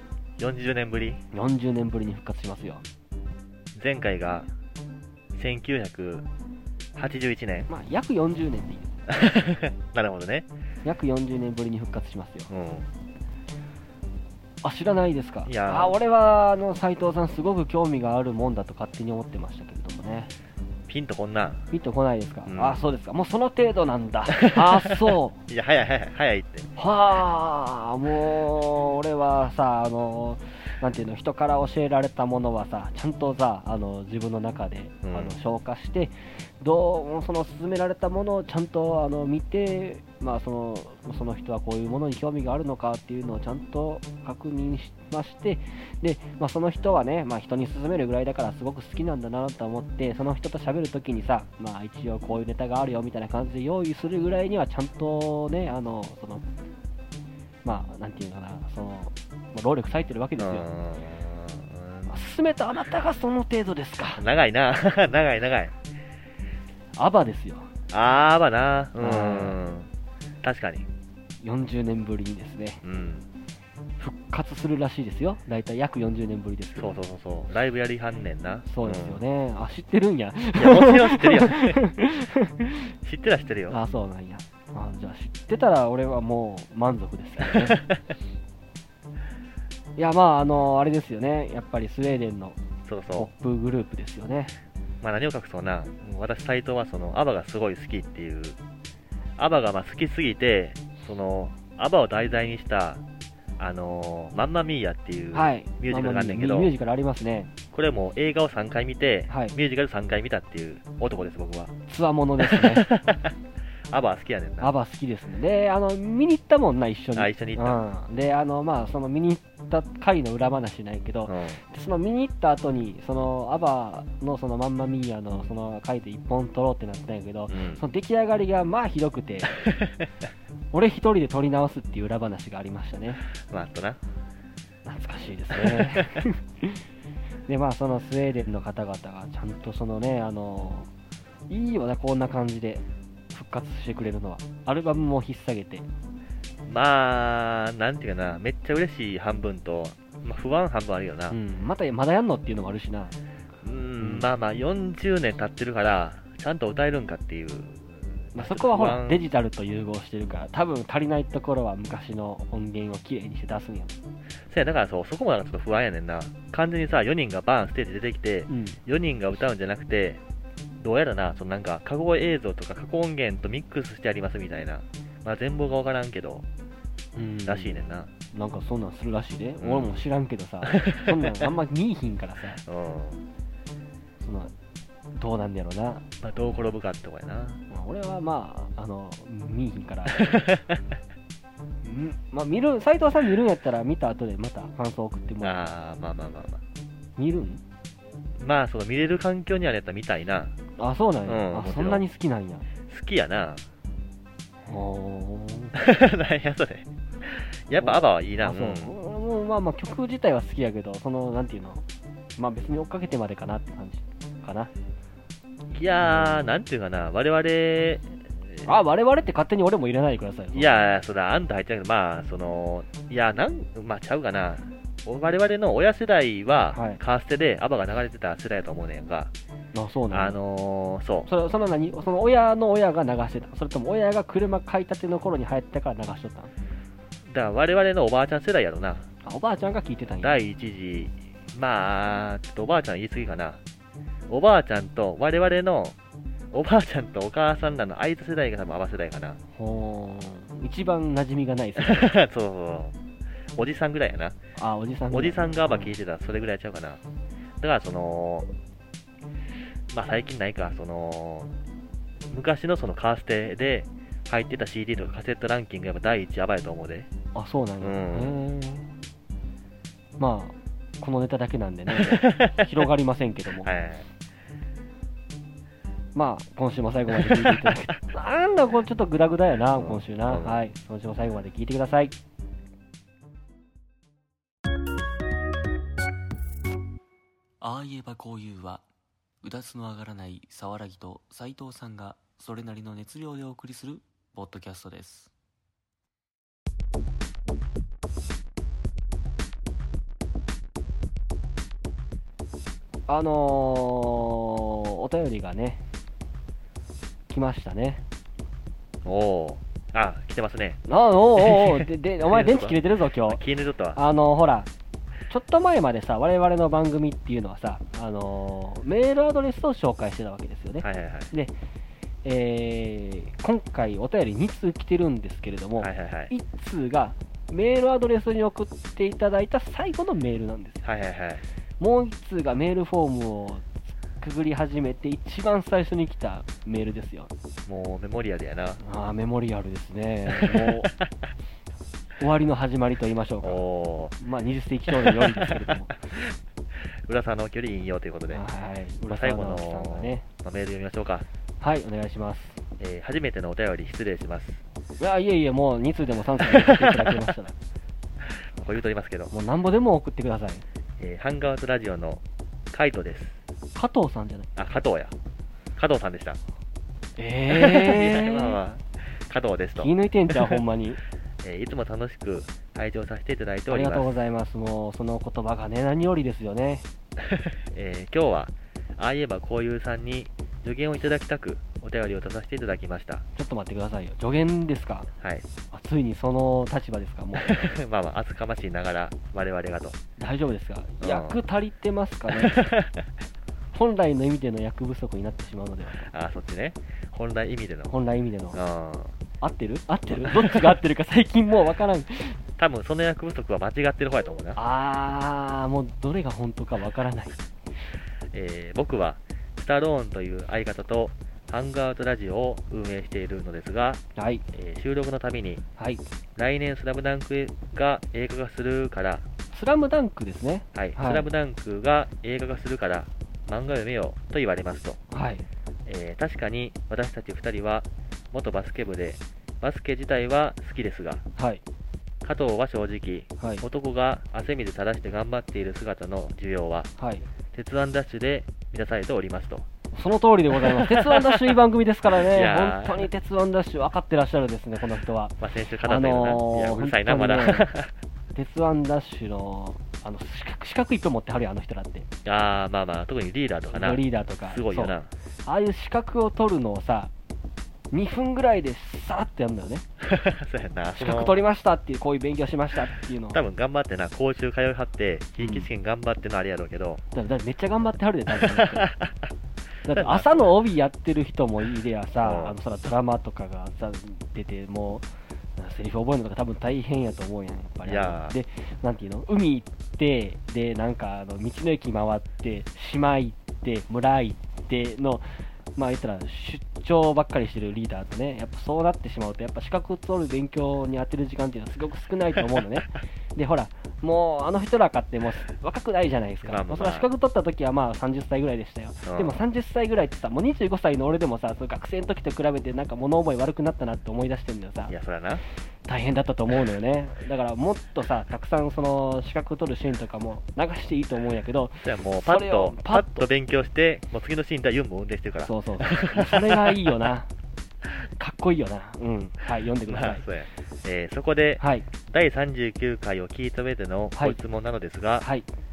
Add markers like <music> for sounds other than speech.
40年ぶり40年ぶりに復活しますよ。前回が1981年 <laughs> まあ、約40年でいいよ。なるほどね約40年ぶりに復活しますよ。うんあ、知らないですか。いやーあ、俺は、あの、斎藤さん、すごく興味があるもんだと勝手に思ってましたけれどもね。ピンとこんなピッとこないですか。うんあ、そうですか。もうその程度なん <laughs> だ。あ、そう。いや早い早い早いってはあもう俺はさあのなんていうの人から教えられたものはさちゃんとさあの自分の中で、うんあの消化してどうその勧められたものをちゃんとあの見て、まあ、そのその人はこういうものに興味があるのかっていうのをちゃんと確認しましてで、まあ、その人はね、まあ、人に勧めるぐらいだからすごく好きなんだなと思ってその人と喋るときにさ、まあ、一応こういうネタがあるよみたいな感じで用意するぐらいにはちゃんとねあのそのまあなんていうのかなその、まあ労力割いてるわけうですよ、ーまあ勧めたあなたがその程度ですかん長いな <laughs> 長い長いアバですよあーばなうん確かに40年ぶりにですねうん復活するらしいですよ大体約40年ぶりですけそどうそうそうそうライブやりはんねんなそうですよ、ね、あ知ってるんやうんいやもちろん知って <laughs> るよ知ってるは知ってるよあそうなんやあじゃあ知ってたら俺はもう満足ですけど <laughs> ねいやまああのあれですよねやっぱりスウェーデンのそうポそップグループですよねうまあ何を隠そうな私斉藤はそのアバがすごい好きっていうアバがまあ好きすぎてそのアバを題材にしたあのーマンマミーヤっていうミはいュージカルがあんねんけまあど、ミュージカルありますねこれも映画を3回見て、はいミュージカル3回見たっていう男です僕はつわものです <laughs> ねアバは好きやねんなアバ好きですねであの見に行ったもんな一緒にあ一緒に行った、うん、であのまあその見に行った回の裏話ないけど、うんでその見に行った後にそのアバのそのマンマミーアのその回で一本撮ろうってなったんやけど、うんその出来上がりがまあひどくて俺一人で撮り直すっていう裏話がありましたねまああとな懐かしいですねでまあそのスウェーデンの方々がちゃんとそのねあのいいよなこんな感じで復活してくれるのはアルバムも引っ提げてまあなんていうかなめっちゃ嬉しい半分と、まあ、不安半分あるよなうん、またまだやんのっていうのもあるしなうんまあまあ40年経ってるからちゃんと歌えるんかっていう、まあ、そこはほ不ら安デジタルと融合してるから多分足りないところは昔の音源をきれいにして出すんやせやだからそうそこもなんかちょっと不安やねんな完全にさ4人がバーンステージ出てきてうん4人が歌うんじゃなくてどうやらなそのなんか過去映像とか過去音源とミックスしてありますみたいなまあ全貌が分からんけどうんらしいねんななんかそんなんするらしいで、ん俺も知らんけどさそんなんあんま見いひんからさうん、そのどうなんやろな、まあ、どう転ぶかってとこやなまあ、俺はまああの見いひん <laughs> からうんまあ見る斎藤さん見るんやったら見た後でまた感想送ってもらうあーまあまあまあまあ見るんまあその見れる環境にあるやったら見たいなあそうなんや、うんもちあろんそんなに好きなんや好きやな <laughs> おー何やそれやっぱアバはいいなあそう、ん俺もまあまあ曲自体は好きやけどそのなんていうのまあ別に追っかけてまでかなって感じかないやー、なんていうかな、我々、えーあ我々って勝手に俺も入れないでくださいよいやー、そうだ、あんた入ってないけど、まあ、その、いやー、なん、まあ、ちゃうかな。お我々の親世代は、はいカーステでアバが流れてた世代やと思うねんが、あそうなあののー、そそれその何その親の親が流してたそれとも親が車買いたての頃に流行ったから流しとったんう、だから我々のおばあちゃん世代やろな、あおばあちゃんが聞いてたんや第一次、まあ、ちょっとおばあちゃん言い過ぎかな。おばあちゃんと、我々の、おばあちゃんとお母さんらの相手世代が多分アバ世代かな。 <laughs> ほー一番馴染みがないですそうそうそう。おじさんぐらいやな。あおじさんおじさんがば聞いててたらそれぐらいちゃうかな。だからその、まあ最近ないか、その、昔のそのカーステで入ってた CD とかカセットランキングがやっぱ第一やばいと思うで。あそうなんや、うんへーまあこのネタだけなんで <laughs> ね広がりませんけども、はい。まあ、今週も最後まで聞いていただけた <laughs> なんだ、これちょっとグダグダやな、うん今週な。うんはい。今週も最後まで聞いてください。ああ言えばこういうはうだつの上がらない沢良木と斉藤さんがそれなりの熱量でお送りするポッドキャストですあのー、お便りがね、来ましたね。おおあ来てますねあおうおうお <laughs> うででお前電池切れてるぞ今日気に入っとったわあのほらちょっと前までさ我々の番組っていうのはさあのメールアドレスを紹介してたわけですよね、はいはいはいえー今回お便り2通来てるんですけれども、はいはいはい1通がメールアドレスに送っていただいた最後のメールなんですよはいはいはいもう1通がメールフォームをくぐり始めて一番最初に来たメールですよもうメモリアルやなああメモリアルですねもう終わりの始まりと言いましょうか <laughs> おおまあ、20世紀少年よりですけれども、浦沢直樹より引用ということで、はい、まあ浦最沢後の直樹さんがね、まあメール読みましょうか、はい、お願いします。えー初めてのお便り失礼しますいや、いえいえ、もう2通でも3通でも送っていただけ <laughs> ましたら、こう言うとりますけど、もうなんぼでも送ってください。えーハンガーウトラジオのカイトです加藤さんじゃない。あ加藤や加藤さんでした <laughs> <laughs> えまあー、まあ加藤ですと気、抜いてんちゃう、ほん <laughs> まに。えーいつも楽しく拝聴させていただいてあおりりがまとすうございます。もう、その言葉がね、何よりですよね。えー今日はああいえばこういうさんに助言をいただきたくお便りを出させていただきましたちょっと待ってくださいよ。助言ですかはい <laughs> あついにその立場ですかもう。まあまあ厚かましいながら我々がと大丈夫ですかうん役足りてますか <laughs> ね本来の意味での役不足になってしまうのではとああそっちね本来意味での本来意味でのうん合ってる合ってるどっちが合ってるか最近もう分からん。多分その役不足は間違ってる方やと思うな、あー、もうどれが本当か分からない。えー僕はスタローンという相方とハンガーアウトラジオを運営しているのですが、はい、えー収録のたびにはい。来年スラムダンクが映画化するから、スラムダンクですね。はい、はいスラムダンクが映画化するから漫画読めよと言われますと、はい。えー確かに私たち2人は元バスケ部でバスケ自体は好きですがはい。加藤は正直はい。男が汗水垂らして頑張っている姿の需要ははい。鉄腕ダッシュで満たされておりますとその通りでござい <laughs> ます。鉄腕ダッシュいい番組ですからいねや。ー本当に鉄腕ダッシュ分かってらっしゃるですね、この人は。まあ、先週語ったような、いや、うるさいな、ま本当だ。にね <laughs> 鉄腕ダッシュの、あの、四角、四角いっぱい持ってはるよ、あの人だって。 <laughs> ああ、まあまあ、特にリーダーとかな、リーダーとか。すごいよな。そうああいう四角を取るのをさ、2分ぐらいでさらっとやるんだよね。 <laughs> そうやんな。資格取りましたっていう、こういう勉強しましたっていうのを。多分頑張ってな、講習通いはって、筆記試験頑張ってのあれやろうけど、だだってめっちゃ頑張ってはるで、 <laughs> 多分だって朝の帯やってる人もいりゃさ、うんあのそらドラマとかがさ出て、もう、セリフ覚えるのとか多分大変やと思うやん、やっぱり。いやーで、なんていうの、海行って、で、なんかあの道の駅回って、島行って、村行っての、まあ言ったら出張ばっかりしてるリーダーとね、やっぱそうなってしまうと、やっぱ資格取る勉強に当てる時間っていうのはすごく少ないと思うの <laughs> ね。で、ほら、もうあの人らかってもう若くないじゃないですか。まあまあまもあうそれは資格取った時はまあ30歳ぐらいでしたよ。うんでも30歳ぐらいってさ、もう25歳の俺でもさ、その学生の時と比べてなんか物覚え悪くなったなって思い出してるんだよさい。や、そらな。大変だったと思うのよね。だからもっとさ、たくさんその資格取るシーンとかも流していいと思うんやけど、じゃあもう、パそッれをと、パパッッとと勉強して、もう次のシーンではユンも運転してるから。そうそう。それがいいよな。かっこいいよな。うん。はい、読んでくださまあい、。そうや。えーそこで、はい、第39回を聞いた上でのはいご質問なのですが、はい、